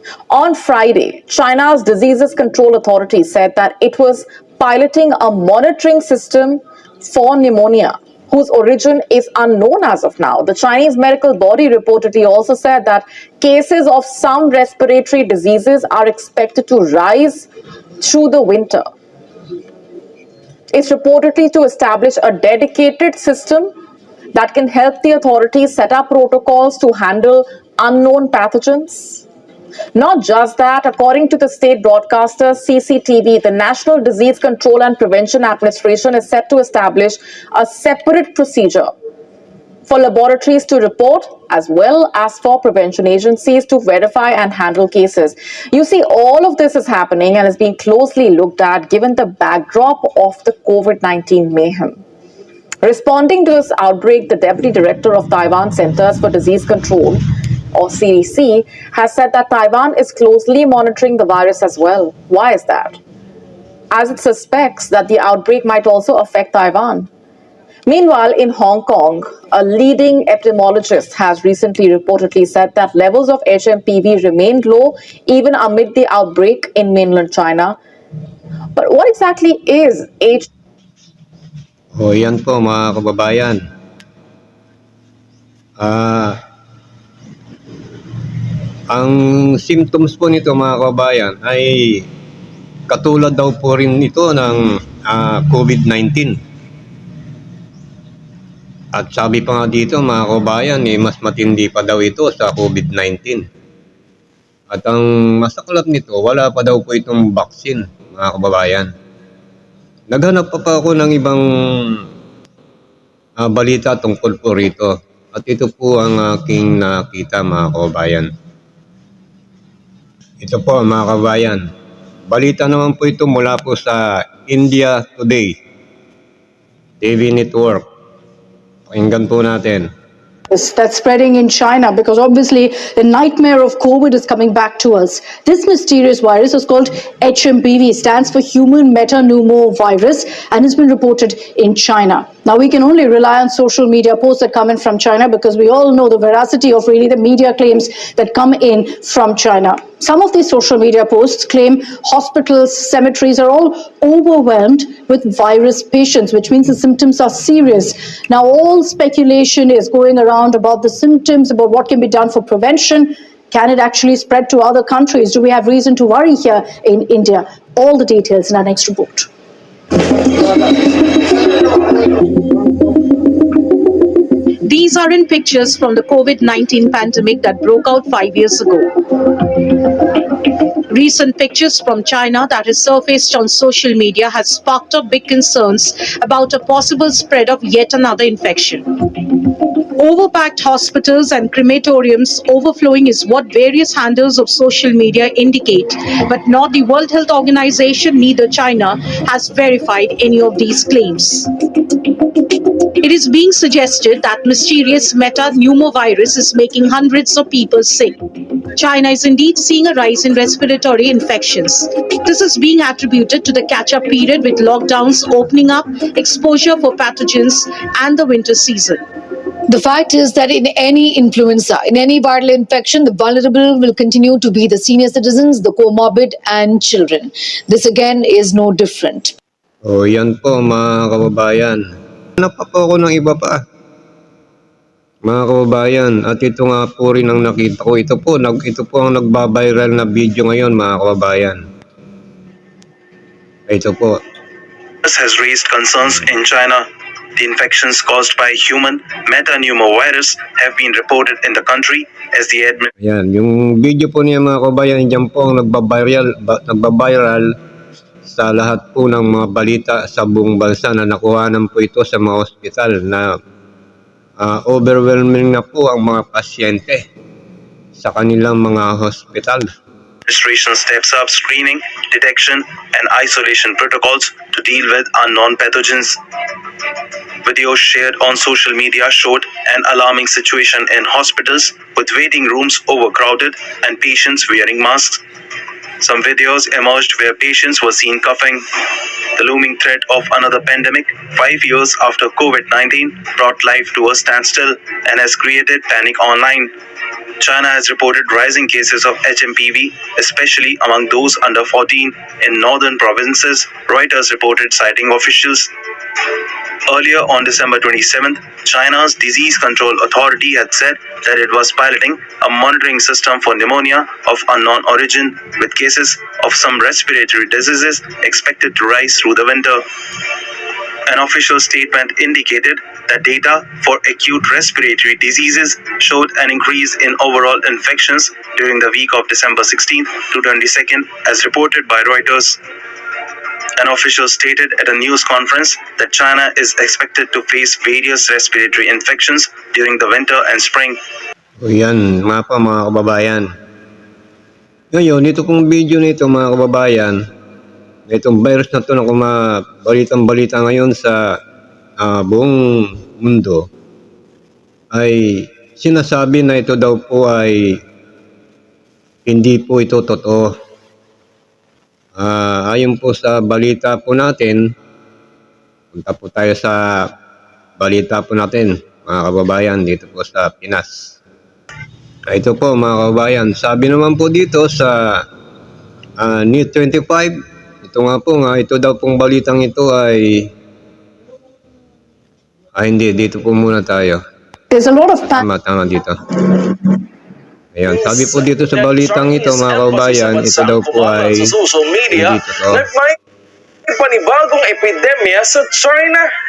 On Friday, China's Diseases Control Authority said that it was piloting a monitoring system for pneumonia whose origin is unknown as of now. The Chinese medical body reportedly also said that cases of some respiratory diseases are expected to rise through the winter. It's reportedly to establish a dedicated system that can help the authorities set up protocols to handle unknown pathogens. Not just that, according to the state broadcaster CCTV, the National Disease Control and Prevention Administration is set to establish a separate procedure for laboratories to report as well as for prevention agencies to verify and handle cases. You see, all of this is happening and is being closely looked at given the backdrop of the COVID 19 mayhem. Responding to this outbreak, the Deputy Director of Taiwan Centers for Disease Control, or CDC, has said that Taiwan is closely monitoring the virus as well. Why is that? As it suspects that the outbreak might also affect Taiwan. Meanwhile, in Hong Kong, a leading epidemiologist has recently reportedly said that levels of HMPV remained low even amid the outbreak in mainland China. But what exactly is H? O yan po mga kababayan. Ah, ang symptoms po nito mga kababayan ay katulad daw po rin ito ng ah, COVID-19. At sabi pa nga dito mga kababayan, eh, mas matindi pa daw ito sa COVID-19. At ang masaklap nito, wala pa daw po itong vaccine mga kababayan. Naghanap pa pa ako ng ibang ah, balita tungkol po rito. At ito po ang aking nakita mga kababayan. Ito po mga kababayan. Balita naman po ito mula po sa India Today TV Network. Pakinggan po natin. that's spreading in China because obviously the nightmare of COVID is coming back to us. This mysterious virus is called HMPV, stands for human metapneumovirus, and has been reported in China. Now we can only rely on social media posts that come in from China because we all know the veracity of really the media claims that come in from China. Some of these social media posts claim hospitals, cemeteries are all overwhelmed with virus patients, which means the symptoms are serious. Now, all speculation is going around about the symptoms, about what can be done for prevention. Can it actually spread to other countries? Do we have reason to worry here in India? All the details in our next report. Thank you. These are in pictures from the COVID 19 pandemic that broke out five years ago. Recent pictures from China that has surfaced on social media has sparked up big concerns about a possible spread of yet another infection. Overpacked hospitals and crematoriums overflowing is what various handles of social media indicate, but not the World Health Organization, neither China has verified any of these claims. It is being suggested that mysterious metapneumovirus is making hundreds of people sick. China is indeed seeing a rise in respiratory infections. This is being attributed to the catch up period with lockdowns opening up, exposure for pathogens, and the winter season. The fact is that in any influenza, in any viral infection, the vulnerable will continue to be the senior citizens, the comorbid, and children. This again is no different. O yan po mga kababayan. Hanap pa po ako ng iba pa. Mga kababayan, at ito nga po rin ang nakita ko. Ito po, nag, ito po ang nagbabiral na video ngayon mga kababayan. Ito po. has raised concerns in China. The infections caused by human metapneumovirus have been reported in the country as the admin Ayan, yung video po niya mga kababayan, dyan po ang nagbabiral, ba, nagbabiral sa lahat po ng mga balita sa buong bansa na nakuhanan po ito sa mga ospital na ah, overwhelming na po ang mga pasyente sa kanilang mga hospital. administration steps up screening, detection, and isolation protocols to deal with unknown pathogens. Videos shared on social media showed an alarming situation in hospitals with waiting rooms overcrowded and patients wearing masks. Some videos emerged where patients were seen coughing. The looming threat of another pandemic, five years after COVID 19, brought life to a standstill and has created panic online. China has reported rising cases of HMPV, especially among those under 14 in northern provinces, Reuters reported citing officials. Earlier on December 27th, China's Disease Control Authority had said that it was piloting a monitoring system for pneumonia of unknown origin, with cases of some respiratory diseases expected to rise through the winter. An official statement indicated that data for acute respiratory diseases showed an increase in overall infections during the week of December 16th to 22nd, as reported by Reuters. An official stated at a news conference that China is expected to face various respiratory infections during the winter and spring. O yan, mga pa mga kababayan. Ngayon, ito pong video nito mga kababayan, itong virus na ito na kumabalitang balita ngayon sa ah, buong mundo, ay sinasabi na ito daw po ay hindi po ito totoo. Ah, ayon po sa balita po natin, punta po tayo sa balita po natin, mga kababayan, dito po sa Pinas. Ito po mga kababayan, sabi naman po dito sa uh, News 25, ito nga po nga, ito daw pong balitang ito ay ah hindi, dito po muna tayo. There's a lot of. Tama, tama dito. Ayan, sabi po dito sa balitang ito mga kababayan, ito daw po ay social media, hindi totoo. nagmay panibagong epidemya sa China.